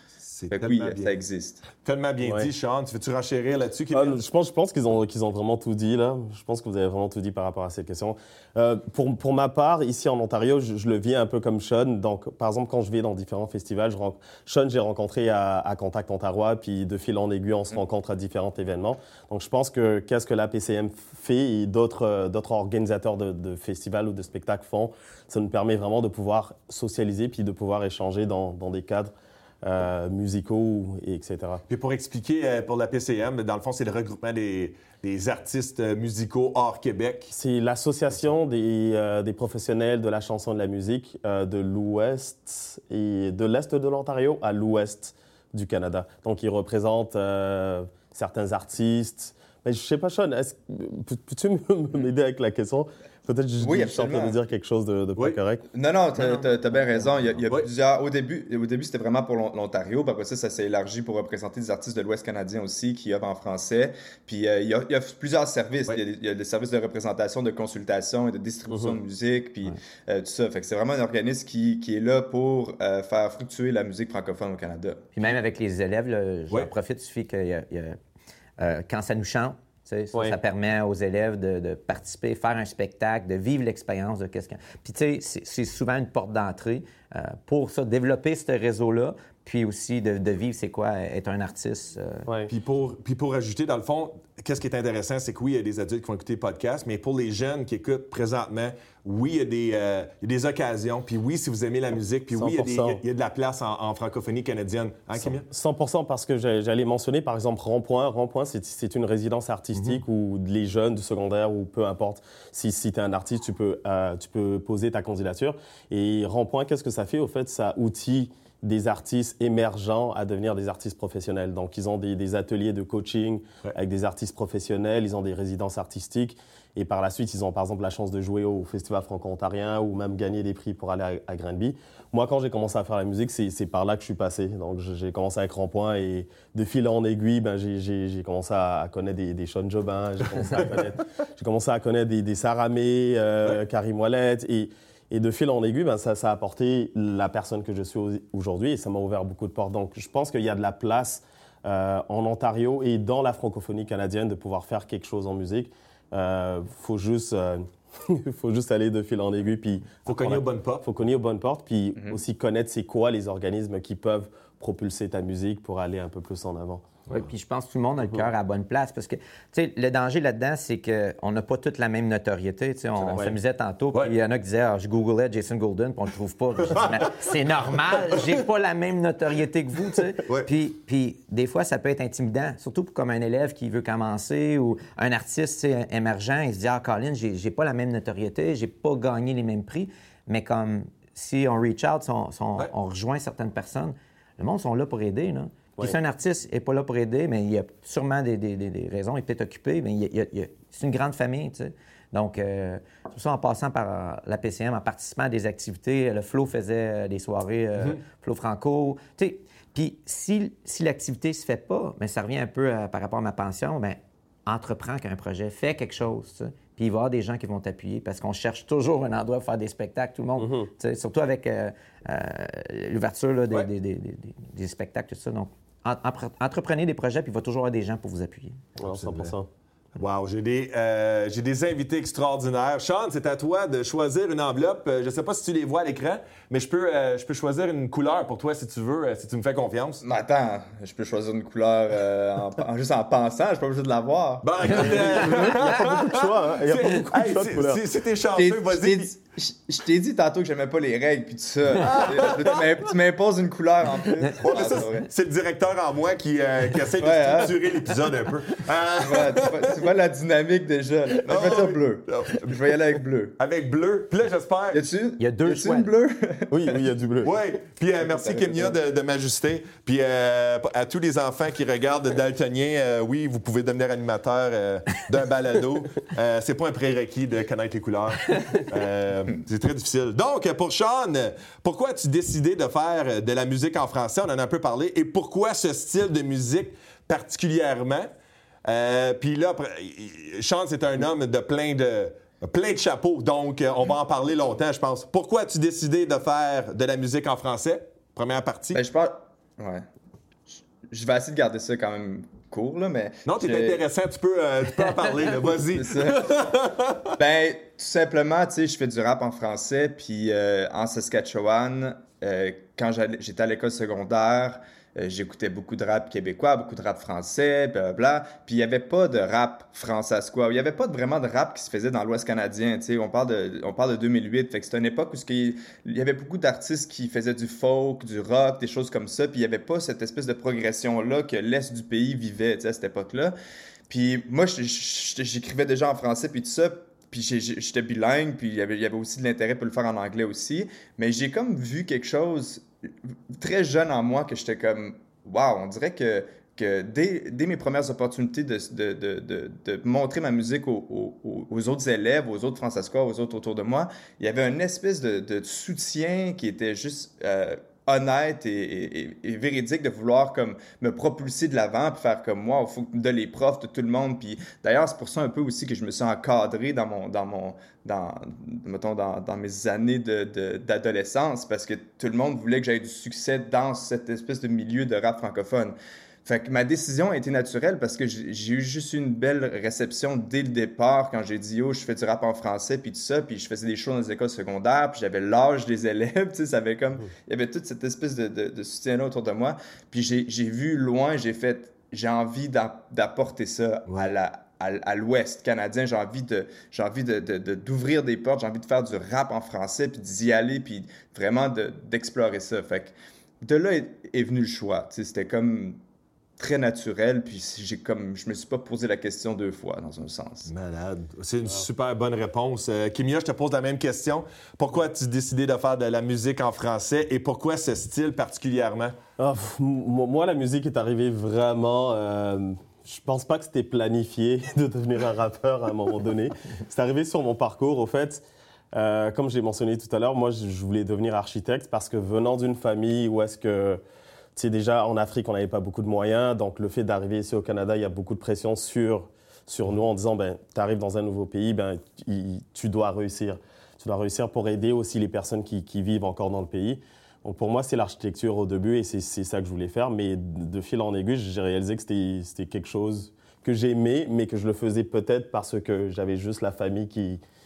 C'est oui, ça existe. Tellement bien dit, Sean. Tu veux-tu renchérir là-dessus? Ah, je pense, je pense qu'ils ont, qu'ils ont vraiment tout dit, là. Je pense que vous avez vraiment tout dit par rapport à cette question. Euh, pour, pour ma part, ici en Ontario, je, le vis un peu comme Sean. Donc, par exemple, quand je vais dans différents festivals, je Sean, j'ai rencontré à, à, Contact Ontario, puis de fil en aiguille, on se mm. rencontre à différents événements. Donc, je pense que qu'est-ce que la PCM fait et d'autres, euh, d'autres organisateurs de, de festivals ou de spectacles font, ça nous permet vraiment de pouvoir socialiser puis de pouvoir échanger dans, dans des cadres euh, musicaux, etc. Puis pour expliquer euh, pour la PCM, dans le fond, c'est le regroupement des, artistes musicaux hors Québec. C'est l'association des, euh, des, professionnels de la chanson et de la musique de l'Ouest et de l'Est de l'Ontario à l'Ouest du Canada. Donc, ils représentent certains artistes. Mais je sais pas, Sean, peux-tu m'aider avec la question? Peut-être que je, oui, suis en train de dire quelque chose de, de pas correct. Non, non, tu as, bien raison. Il y a, plusieurs. Au début, au début c'était vraiment pour l'Ontario. Puis après ça, ça s'est élargi pour représenter des artistes de l'Ouest canadien aussi qui œuvrent en français. Puis euh, il, y a, plusieurs services. Il, y a, des services de représentation, de consultation et de distribution de mm-hmm. musique. Puis euh, tout ça. Fait que c'est vraiment un organisme qui, qui est là pour euh, faire fructuer la musique francophone au Canada. Puis même avec les élèves, j'en profite, il suffit que quand ça nous chante, ça, permet aux élèves de, participer, faire un spectacle, de vivre l'expérience de qu'est-ce Puis tu sais, c'est souvent une porte d'entrée euh, pour ça, développer ce réseau-là, puis aussi de, vivre c'est quoi être un artiste. Euh. Puis, pour, puis pour ajouter, dans le fond, qu'est-ce qui est intéressant, c'est que oui, il y a des adultes qui vont écouter le podcast, mais pour les jeunes qui écoutent présentement, oui, il y a des, euh, des occasions, puis oui, si vous aimez la musique, puis oui, il y, a il y, a de la place en, francophonie canadienne. Hein, 100% parce que j'allais mentionner, par exemple, Rond-Point. Rond-Point, c'est une résidence artistique mhm. où les jeunes du secondaire, ou peu importe, si, si tu es un artiste, tu peux, tu peux poser ta candidature. Et Rond-Point, qu'est-ce que ça fait? Au fait, ça outille des artistes émergents à devenir des artistes professionnels. Donc, ils ont des, ateliers de coaching avec des artistes professionnels, ils ont des résidences artistiques. Et par la suite, ils ont par exemple la chance de jouer au Festival franco-ontarien ou même gagner des prix pour aller à, Granby. Moi, quand j'ai commencé à faire la musique, c'est par là que je suis passé. Donc, j'ai commencé avec Rond-Point et de fil en aiguille, ben, j'ai commencé à, connaître des, des Sean Jobin, j'ai commencé, commencé, à connaître des, des Saramé, euh, Karim Wallet. Et, et de fil en aiguille, ben, ça, ça, a apporté la personne que je suis aujourd'hui et ça m'a ouvert beaucoup de portes. Donc je pense qu'il y a de la place euh, en Ontario et dans la francophonie canadienne de pouvoir faire quelque chose en musique. Il euh, faut juste... Euh, faut juste aller de fil en aiguille. Puis faut cogner aux bonnes portes. faut cogner aux bonnes portes, puis mm-hmm. aussi connaître c'est quoi les organismes qui peuvent propulser ta musique pour aller un peu plus en avant. Oui, puis je pense que tout le monde a le cœur à la bonne place parce que, tu sais, le danger là-dedans, c'est qu'on n'a pas toute la même notoriété. Tu sais, on, s'amusait tantôt, puis il y en a qui disaient, ah, je googlais Jason Golden, puis on le trouve pas. c'est normal, j'ai pas la même notoriété que vous, tu sais. Puis, puis des fois, ça peut être intimidant, surtout pour comme un élève qui veut commencer ou un artiste émergent, il se dit, ah, Colin, j'ai pas la même notoriété, j'ai pas gagné les mêmes prix, mais comme si on reach out, si on, on rejoint certaines personnes, le monde sont là pour aider, là. Si un artiste n'est pas là pour aider, mais il y a sûrement des, raisons, il peut être occupé, mais c'est une grande famille, tu sais. Donc, euh, tout ça en passant par la PCM, en participant à des activités. Le Flo faisait euh, des soirées, euh. Flo Franco. Tu sais, puis si, si l'activité ne se fait pas, mais ça revient un peu par rapport à ma pension, bien, entreprends qu'un projet, fais quelque chose. Tu sais. Puis il va y avoir des gens qui vont t'appuyer parce qu'on cherche toujours un endroit pour faire des spectacles, tout le monde. Tu sais, surtout avec l'ouverture des, des, des, spectacles, tout ça. Donc, entreprenez des projets, puis il va toujours y avoir des gens pour vous appuyer. 100 Wow, j'ai des, euh, j'ai des invités extraordinaires. Sean, c'est à toi de choisir une enveloppe. Euh, je ne sais pas si tu les vois à l'écran, mais je peux, euh, je peux choisir une couleur pour toi si tu veux, si tu me fais confiance. Mais attends, je peux choisir une couleur en, juste en pensant, je suis pas obligé de la voir. Ben, il n'y a pas beaucoup de choix. Hein. Il n'y a pas beaucoup de choix de couleurs. Si, si t'es chanceux, vas-y. Je t'ai dit tantôt que j'aimais pas les règles puis tout ça. tu m'imposes une couleur en plus. c'est le directeur en moi qui, euh, qui essaie de hein? structurer l'épisode un peu. Euh, tu, vois, la dynamique déjà. Je vais dire bleu. Je vais y aller avec bleu. Avec bleu. Puis là, j'espère. Il y a deux choix. une bleu? oui, oui, il y a du bleu. Oui. Puis euh, merci, Kemia, de, de m'ajuster. Puis à tous les enfants qui regardent Daltonien, oui, vous pouvez devenir animateur d'un balado. c'est pas un prérequis de connaître les couleurs. C'est très difficile. Donc, pour Sean, pourquoi as-tu décidé de faire de la musique en français? On en a un peu parlé. Et pourquoi ce style de musique particulièrement? Euh, puis là, Sean, c'est un homme de plein de plein de chapeaux, donc on va en parler longtemps, je pense. Pourquoi as-tu décidé de faire de la musique en français? Première partie. Ben, je pense... Ouais. Je vais essayer de garder ça quand même court, là, mais... Non, t'es intéressant, tu peux, euh, tu peux en parler, vas-y. ben, tout simplement, tu sais, je fais du rap en français, puis euh, en Saskatchewan, euh, quand j'étais à l'école secondaire, j'écoutais beaucoup de rap québécois, beaucoup de rap français, bla Puis il n'y avait pas de rap français quoi. Il n'y avait pas vraiment de rap qui se faisait dans l'Ouest canadien. sais, On parle, de, on parle de 2008. Fait que c'était une époque où il y avait beaucoup d'artistes qui faisaient du folk, du rock, des choses comme ça. Puis il n'y avait pas cette espèce de progression-là que l'Est du pays vivait à cette époque-là. Puis moi, j'écrivais déjà en français, puis tout ça. Puis j'étais bilingue, puis il y avait aussi de l'intérêt pour le faire en anglais aussi. Mais j'ai comme vu quelque chose très jeune en moi que j'étais comme, waouh, on dirait que, que dès, dès, mes premières opportunités de, de, de, de montrer ma musique aux, aux, aux, autres élèves, aux autres Francescois, aux autres autour de moi, il y avait une espèce de, soutien qui était juste euh, honnête et, véridique de vouloir comme me propulser de l'avant puis faire comme moi, il faut de les profs, de tout le monde. Puis d'ailleurs, c'est pour ça un peu aussi que je me suis encadré dans mon dans mon dans mettons dans, mes années d'adolescence de, parce que tout le monde voulait que j'aie du succès dans cette espèce de milieu de rap francophone. Fait que ma décision a été naturelle parce que j'ai eu juste une belle réception dès le départ quand j'ai dit, oh, je fais du rap en français, puis tout ça, puis je faisais des shows dans les écoles secondaires, puis j'avais l'âge des élèves, tu sais, ça avait comme, mm. il y avait toute cette espèce de, de, soutien-là autour de moi. Puis j'ai vu loin, j'ai fait, j'ai envie d'apporter ça à la, à, l'Ouest canadien. J'ai envie de, j'ai envie de, d'ouvrir des portes. J'ai envie de faire du rap en français, puis d'y aller, puis vraiment d'explorer ça. Fait que de là est, est venu le choix. Tu sais, c'était comme très naturel, puis j'ai comme je me suis pas posé la question deux fois dans un sens. Malade. C'est une super bonne réponse. Euh, Kimia, je te pose la même question. Pourquoi as-tu décidé de faire de la musique en français et pourquoi ce style particulièrement? Ah, moi, la musique est arrivée vraiment. Euh, je pense pas que c'était planifié de devenir un rappeur à un moment donné. C'est arrivé sur mon parcours, au fait. Euh, comme j'ai mentionné tout à l'heure, moi, je voulais devenir architecte parce que venant d'une famille où est-ce que c'est déjà en Afrique, on n'avait pas beaucoup de moyens. Donc, le fait d'arriver ici au Canada, il y a beaucoup de pression sur, sur nous en disant ben, tu arrives dans un nouveau pays, ben, tu dois réussir. Tu dois réussir pour aider aussi les personnes qui, vivent encore dans le pays. Donc, pour moi, c'est l'architecture au début et c'est ça que je voulais faire. Mais de fil en aiguille, j'ai réalisé que c'était quelque chose que j'aimais, mais que je le faisais peut-être parce que j'avais juste la famille qui,